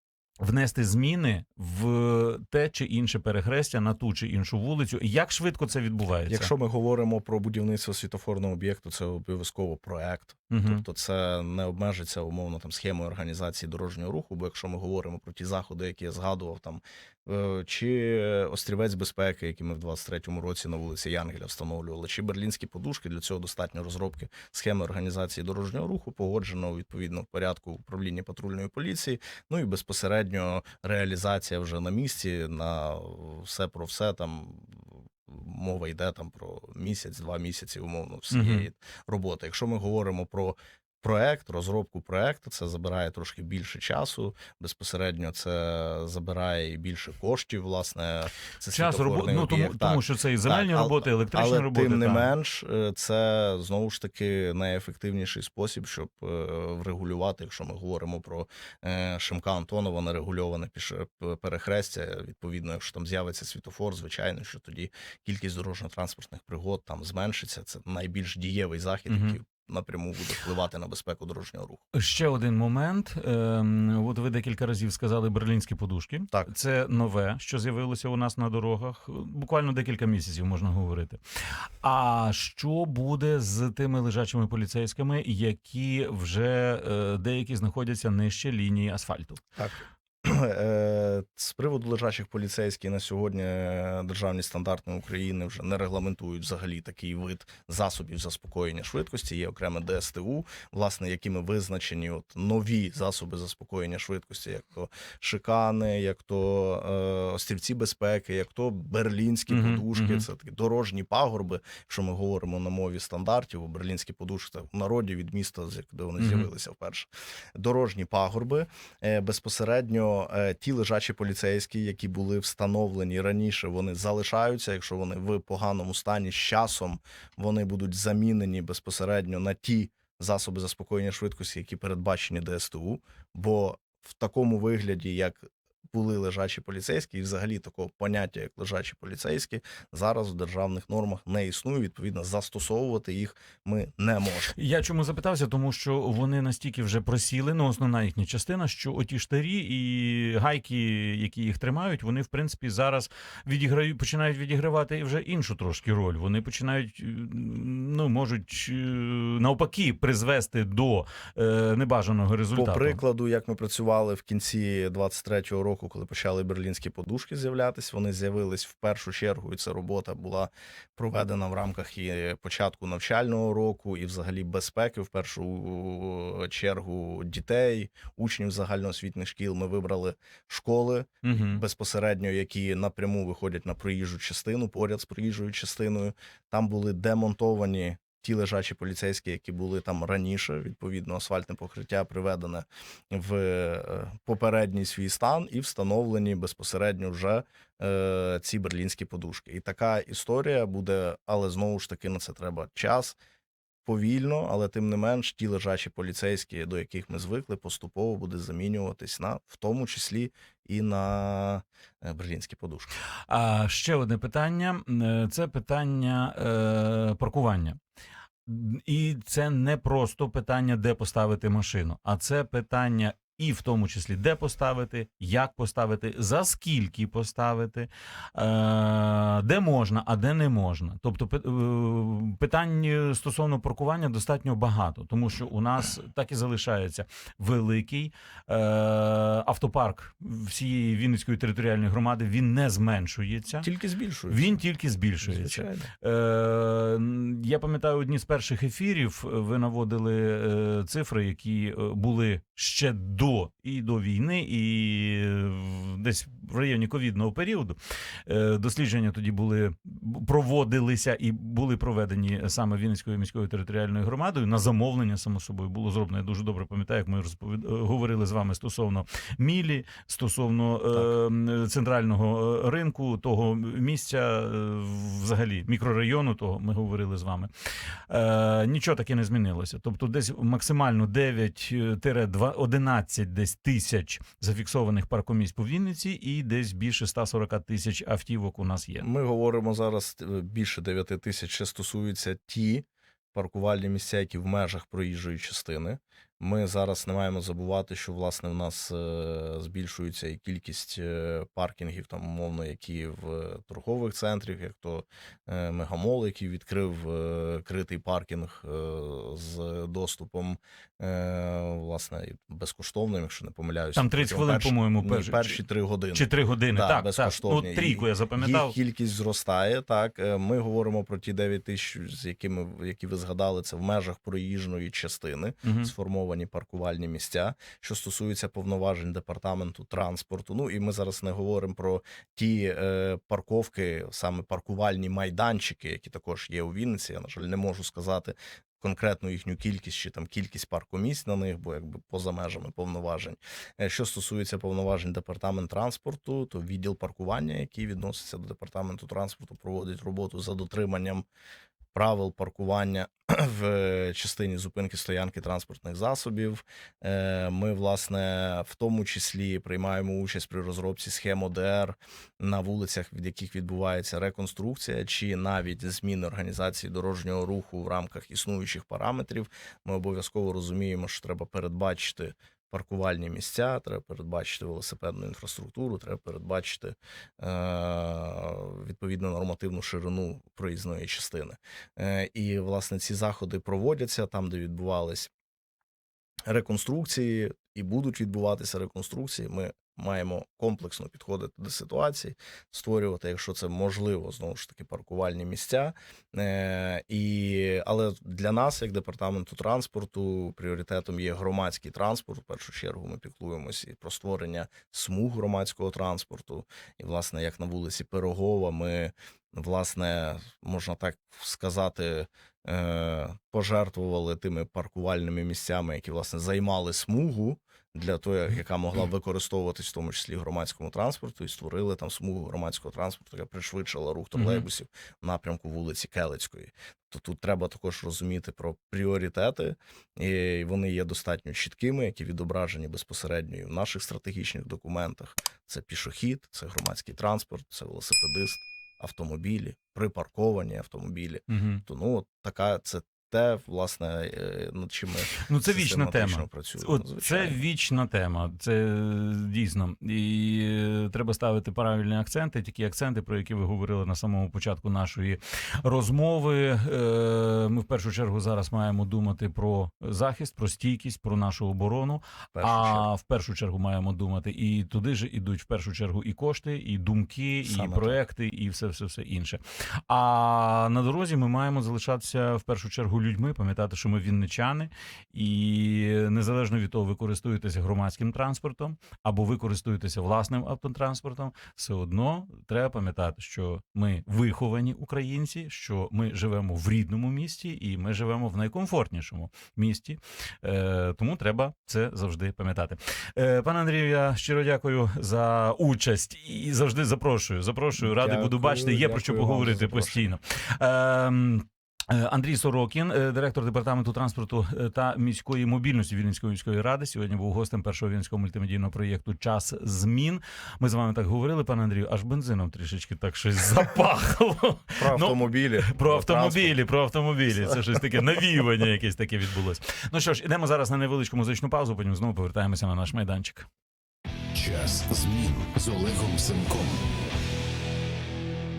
внести зміни в те чи інше перехрестя на ту чи іншу вулицю? Як швидко це відбувається? Якщо ми говоримо про будівництво світофорного об'єкту, це обов'язково проект. Мгм. Тобто це не обмежиться умовно там схемою організації дорожнього руху. Бо якщо ми говоримо про ті заходи, які я згадував, там е, чи острівець безпеки, який ми в 23-му році на вулиці Янгеля встановлювали, чи берлінські подушки для цього достатньо розробки схеми організації дорожнього руху, погоджено відповідно в порядку управління патрульної поліції. Ну і безпосередньо реалізація вже на місці на все про все там. Мова йде там про місяць, два місяці, умовно, всієї Мгм. роботи. Якщо ми говоримо про проект, розробку проекту, це забирає трошки більше часу. Безпосередньо це забирає і більше коштів. Власне, це Час роботи, ну тому, тому що це і земельні але- роботи, електричні Але роботи. тим не так. менш, е, це знову ж таки найефективніший спосіб, щоб е, врегулювати, якщо ми говоримо про е, Шимка Антонова, нерегульоване перехрестя. Відповідно, якщо там з'явиться світофор, звичайно, що тоді кількість дорожньо-транспортних пригод там зменшиться. Це найбільш дієвий захід, який напряму буде впливати на безпеку дорожнього руху. Ще один момент. Ем, от ви декілька разів сказали берлінські подушки. Так. Це нове, що з'явилося у нас на дорогах. Буквально декілька місяців можна говорити. А що буде з тими лежачими поліцейськими, які вже е, деякі знаходяться нижче лінії асфальту? Так. Е, З приводу лежачих поліцейських на сьогодні е, державні стандарти України вже не регламентують взагалі такий вид засобів заспокоєння швидкості. Є окреме ДСТУ, власне, якими визначені от нові засоби заспокоєння швидкості, як то шикани, як то е, острівці безпеки, як то берлінські Мгм, подушки. мгм. Це такі дорожні пагорби. Якщо ми говоримо на мові стандартів, берлінські подушки це в народі від міста, з де вони Мгм. з'явилися вперше. Дорожні пагорби е, безпосередньо ті лежачі поліцейські, які були встановлені раніше, вони залишаються. Якщо вони в поганому стані з часом вони будуть замінені безпосередньо на ті засоби заспокоєння швидкості, які передбачені ДСТУ. Бо в такому вигляді, як були лежачі поліцейські, і взагалі такого поняття, як лежачі поліцейські, зараз в державних нормах не існує. Відповідно, застосовувати їх ми не можемо. Я чому запитався? Тому що вони настільки вже просіли, ну основна їхня частина, що оті штарі і гайки, які їх тримають, вони в принципі зараз відіграють, починають відігравати вже іншу трошки роль. Вони починають е, ну можуть е, навпаки призвести до е, небажаного результату. По прикладу, як ми працювали в кінці 23-го року, коли почали берлінські подушки з'являтись, вони з'явились в першу чергу, і ця робота була проведена в рамках і початку навчального року, і взагалі безпеки в першу чергу дітей, учнів загальноосвітніх шкіл. Ми вибрали школи Угу. безпосередньо, які напряму виходять на проїжджу частину, поряд з проїжджою частиною. Там були демонтовані ті лежачі поліцейські, які були там раніше, відповідно, асфальтне покриття приведене в е, попередній свій стан і встановлені безпосередньо вже е, ці берлінські подушки. І така історія буде, але знову ж таки на це треба час. Повільно, але тим не менш, ті лежачі поліцейські, до яких ми звикли, поступово буде замінюватись на в тому числі і на е, берлінські подушки. А ще одне питання: Е, це питання е, паркування. І це не просто питання, де поставити машину, а це питання. І в тому числі де поставити, як поставити, за скільки поставити, е, де можна, а де не можна. Тобто е, питань стосовно паркування достатньо багато, тому що у нас так і залишається великий е, автопарк всієї Вінницької територіальної громади. Він не зменшується, Тільки збільшується. він тільки збільшується. звичайно. Я пам'ятаю одні з перших ефірів. Ви наводили цифри, які були ще до і до війни, і десь в районі ковідного періоду. Е, дослідження тоді були проводилися і були проведені саме Вінницькою міською територіальною громадою на замовлення, само собою, було зроблено. Я дуже добре пам'ятаю, як ми розповід... е, говорили з вами стосовно мілі, стосовно е, центрального е, ринку, того місця, взагалі мікрорайону, того ми говорили з вами. Е, нічого таке не змінилося. Тобто, десь максимально 9-11 десь тисяч зафіксованих паркомісць по Вінниці, і десь більше 140 тисяч автівок у нас є. Ми говоримо зараз е, більше 9 тисяч що стосуються ті паркувальні місця, які в межах проїжджої частини. Ми зараз не маємо забувати, що власне в нас е, збільшується і кількість е, паркінгів, там умовно, які в торгових центрах, як то е, мегамол, який відкрив е, критий паркінг е, з доступом, е, власне, безкоштовним, якщо не помиляюся. Там 30 хвилин, по-моєму, перші- перші три години. Чи три години? Да, так, так. безкоштовні. Ну, трійку я запам'ятав. Їх кількість зростає. Так Е, ми говоримо про ті 9 тисяч, з якими які ви згадали, це в межах проїжджої частини Мгм. Сформовані паркувальні місця. Що стосується повноважень департаменту транспорту. Ну і ми зараз не говоримо про ті е, парковки, саме паркувальні майданчики, які також є у Вінниці. Я на жаль не можу сказати. Конкретну їхню кількість чи там кількість паркомісць на них, бо якби поза межами повноважень. Е, Що стосується повноважень департамент транспорту, то відділ паркування, який відноситься до департаменту транспорту, проводить роботу за дотриманням правил паркування в частині зупинки стоянки транспортних засобів. Е, Ми, власне, в тому числі приймаємо участь при розробці схем ОДР на вулицях, від яких відбувається реконструкція, чи навіть зміни організації дорожнього руху в рамках існуючих параметрів. Ми обов'язково розуміємо, що треба передбачити паркувальні місця, треба передбачити велосипедну інфраструктуру, треба передбачити е, відповідно нормативну ширину проїзної частини. Е, і власне ці заходи проводяться там, де відбувались реконструкції, і будуть відбуватися реконструкції. Ми маємо комплексно підходити до ситуації, створювати, якщо це можливо, знову ж таки, паркувальні місця. Е, і, але для нас, як департаменту транспорту, пріоритетом є громадський транспорт. В першу чергу ми піклуємося і про створення смуг громадського транспорту. І, власне, як на вулиці Пирогова, ми, власне, можна так сказати, е, пожертвували тими паркувальними місцями, які власне займали смугу для того, яка могла використовуватись в тому числі громадському транспорту, і створили там смугу громадського транспорту, яка пришвидшила рух тролейбусів в напрямку вулиці Келицької. То тут треба також розуміти про пріоритети, і вони є достатньо чіткими, які відображені безпосередньо і в наших стратегічних документах. Це пішохід, це громадський транспорт, це велосипедист, автомобілі, припарковані автомобілі. Мгм. То ну от така це те, власне, е, над чим ми Ну, це вічна тема. працюємо. От це вічна тема, це е, дійсно. І е, треба ставити правильні акценти, такі акценти, про які ви говорили на самому початку нашої розмови. Ми в першу чергу зараз маємо думати про захист, про стійкість, про нашу оборону. Першу а чергу. в першу чергу маємо думати, і туди ж ідуть в першу чергу і кошти, і думки, Саме і так. проекти, і все, все, все інше. А на дорозі ми маємо залишатися в першу чергу людьми, пам'ятати, що ми вінничани, і незалежно від того, ви користуєтеся громадським транспортом або ви користуєтеся власним автотранспортом, все одно треба пам'ятати, що ми виховані українці, що ми живемо в рідному місті і ми живемо в найкомфортнішому місті. Е, тому треба це завжди пам'ятати. Е, пане Андрію, я щиро дякую за участь і завжди запрошую. Запрошую, радий буду бачити. Є про що поговорити постійно. Е, Андрій Сорокін, е, директор департаменту транспорту е, та міської мобільності Вінницької міської ради, сьогодні був гостем першого вінницького мультимедійного проєкту Час змін. Ми з вами так говорили, пане Андрію, аж бензином трішечки так щось запахло. Про Ну, автомобілі. Про автомобілі, про автомобілі. Це щось таке навіювання, якесь таке відбулось. Ну що ж, ідемо зараз на невеличку музичну паузу, потім знову повертаємося на наш майданчик. Час змін з Олегом Семком.